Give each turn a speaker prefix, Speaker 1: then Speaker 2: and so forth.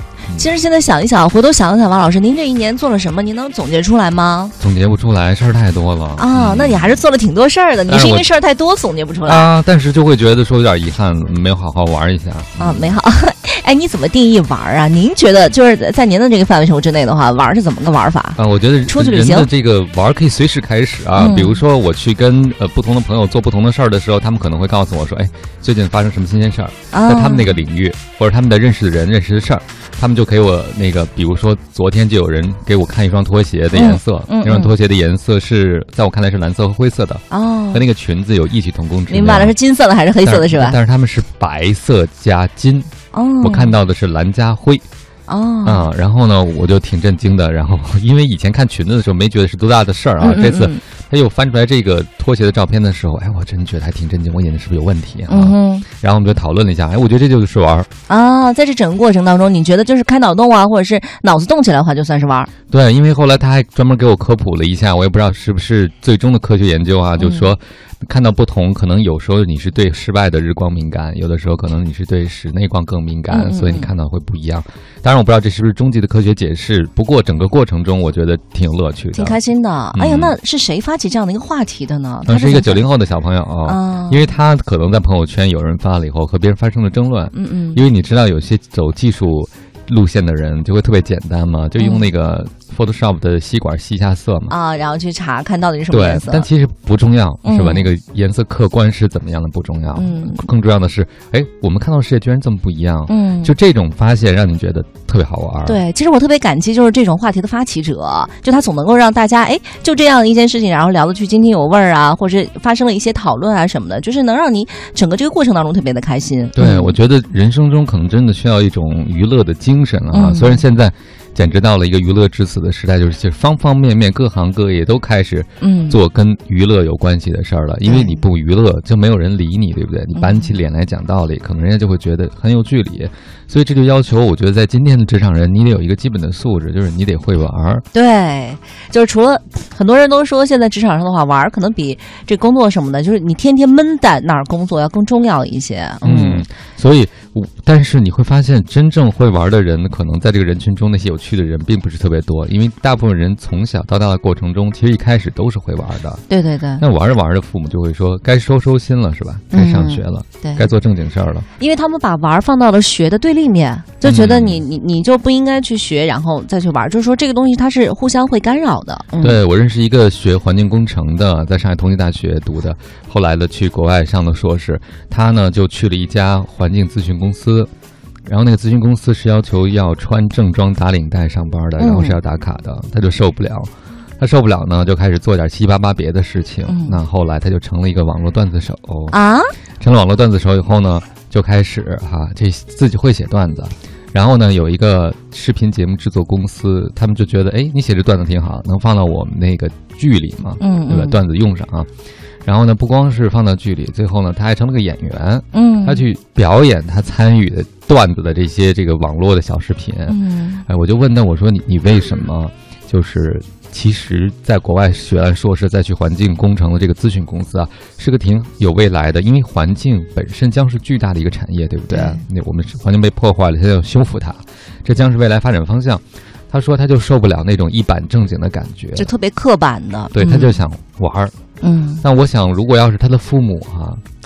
Speaker 1: 其实现在想一想，回头想一想，王老师，您这一年做了什么？您能总结出来吗？
Speaker 2: 总结不出来，事儿太多了
Speaker 1: 啊，那你还是做了挺多事儿的。你是因为事儿太多总结不出来
Speaker 2: 啊，但是就会觉得说有点遗憾，没有好好玩一下。
Speaker 1: 啊？没好，哎，你怎么定义玩儿啊？您觉得就是在您的这个范围之内的话，玩儿是怎么个玩法？
Speaker 2: 啊，我觉得
Speaker 1: 出去旅行
Speaker 2: 的这个玩儿可以随时开始啊。
Speaker 1: 嗯
Speaker 2: 比如说我去跟呃不同的朋友做不同的事儿的时候，他们可能会告诉我说，哎，最近发生什么新鲜事儿，
Speaker 1: 啊
Speaker 2: 在他们那个领域或者他们的认识的人认识的事儿，他们就给我那个，比如说昨天就有人给我看一双拖鞋的颜色，
Speaker 1: 嗯嗯
Speaker 2: 那双拖鞋的颜色是在我看来是蓝色和灰色的，
Speaker 1: 哦
Speaker 2: 和，那个裙子有异曲同工之妙。
Speaker 1: 明白了，是金色的还是黑色的，
Speaker 2: 但
Speaker 1: 是吧？
Speaker 2: 但是他们是白色加金，
Speaker 1: 哦，
Speaker 2: 我看到的是蓝家辉。
Speaker 1: 哦，
Speaker 2: 啊、然后呢，我就挺震惊的。然后因为以前看裙子的时候没觉得是多大的事儿啊，
Speaker 1: 嗯嗯
Speaker 2: 这次
Speaker 1: 嗯
Speaker 2: 他又翻出来这个拖鞋的照片的时候，哎，我真觉得还挺震惊，我眼睛是不是有问题啊？
Speaker 1: 嗯。
Speaker 2: 然后我们就讨论了一下，哎，我觉得这就是玩儿。
Speaker 1: 啊，在这整个过程当中，你觉得就是开脑洞啊，或者是脑子动起来的话，就算是玩儿。
Speaker 2: 对，因为后来他还专门给我科普了一下，我也不知道是不是最终的科学研究啊，
Speaker 1: 嗯
Speaker 2: 就说看到不同，可能有时候你是对室外的日光敏感，有的时候可能你是对室内光更敏感，
Speaker 1: 嗯嗯
Speaker 2: 所以你看到会不一样。当然，我不知道这是不是终极的科学解释，不过整个过程中我觉得挺有乐趣的。
Speaker 1: 挺开心的。
Speaker 2: 嗯
Speaker 1: 哎呀，那是谁发起这样的一个话题的呢？
Speaker 2: 他，是一个九
Speaker 1: 零
Speaker 2: 零后的小朋友啊、
Speaker 1: 啊，
Speaker 2: 因为他可能在朋友圈有人发了以后，和别人发生了争论。
Speaker 1: 嗯嗯
Speaker 2: 因为你知道，有些走技术路线的人就会特别简单嘛，就用
Speaker 1: 嗯
Speaker 2: 那个 Photoshop 的吸管吸一下色嘛。
Speaker 1: 啊，然后去查看到底是什么
Speaker 2: 对
Speaker 1: 颜，色。
Speaker 2: 但其实不重要，是吧？
Speaker 1: 嗯
Speaker 2: 那个颜色客观是怎么样的不重要，
Speaker 1: 嗯
Speaker 2: 更重要的是，哎，我们看到的世界居然这么不一样，
Speaker 1: 嗯，
Speaker 2: 就这种发现让你觉得特别好玩。，
Speaker 1: 对，其实我特别感激，就是这种话题的发起者，就他总能够让大家，哎，就这样一件事情，然后聊得去津津有味儿啊，或者是发生了一些讨论啊什么的，就是能让你整个这个过程当中特别的开心。
Speaker 2: 对，
Speaker 1: 嗯
Speaker 2: 我觉得人生中可能真的需要一种娱乐的精神啊。
Speaker 1: 嗯
Speaker 2: 虽然现在简直到了一个娱乐至死的时代，就是其实方方面面、各行各业都开始
Speaker 1: 嗯，
Speaker 2: 做跟娱乐有关系的事儿了。因为你不娱乐，就没有人理你，对不对？你板起脸来讲道理，可能人家就会觉得很有距离。所以这就要求，我觉得在今天的职场人，你得有一个基本的素质，就是你得会玩儿。
Speaker 1: 对，就是除了很多人都说现在职场上的话，玩儿可能比这工作什么的，就是你天天闷在那儿工作要更重要一些。
Speaker 2: 嗯，所以，我但是你会发现，真正会玩的人，可能在这个人群中，那些有趣的人并不是特别多，因为大部分人从小到大的过程中，其实一开始都是会玩的。
Speaker 1: 对对对
Speaker 2: 那玩着玩着，父母就会说，该收收心了，是吧？该上学了，
Speaker 1: 对，
Speaker 2: 该做正经事儿了。
Speaker 1: 因为他们把玩儿放到了学的对立面，就觉得
Speaker 2: 嗯
Speaker 1: 你、你你就不应该去学，然后再去玩，就是说这个东西它是互相会干扰的。嗯、，
Speaker 2: 对我认识一个学环境工程的，在上海同济大学读的，后来的去国外上的硕士，他呢就去了一家环境咨询公司。然后那个咨询公司是要求要穿正装打领带上班的，
Speaker 1: 嗯
Speaker 2: 然后是要打卡的，他就受不了，他受不了呢，就开始做点七七八八别的事情。
Speaker 1: 嗯
Speaker 2: 那后来他就成了一个网络段子手，
Speaker 1: 啊，
Speaker 2: 成了网络段子手以后呢，就开始哈、这自己会写段子。然后呢，有一个视频节目制作公司，他们就觉得，哎，你写这段子挺好，能放到我们那个剧里吗？
Speaker 1: 嗯
Speaker 2: 对吧？
Speaker 1: 嗯
Speaker 2: 段子用上啊。然后呢，不光是放到剧里，最后呢，他还成了个演员，
Speaker 1: 嗯，
Speaker 2: 他去表演他参与的段子的这些这个网络的小视频。
Speaker 1: 嗯
Speaker 2: 哎，我就问他，我说你你为什么就是其实在国外学完硕士再去环境工程的这个咨询公司啊，是个挺有未来的，因为环境本身将是巨大的一个产业，对不对？那我们是环境被破坏了，现在要修复它，这将是未来发展方向。他说他就受不了那种一板正经的感觉，
Speaker 1: 就特别刻板的。
Speaker 2: 对，
Speaker 1: 嗯
Speaker 2: 他就想玩儿。
Speaker 1: 嗯
Speaker 2: 嗯，那我想，如果要是他的父母哈、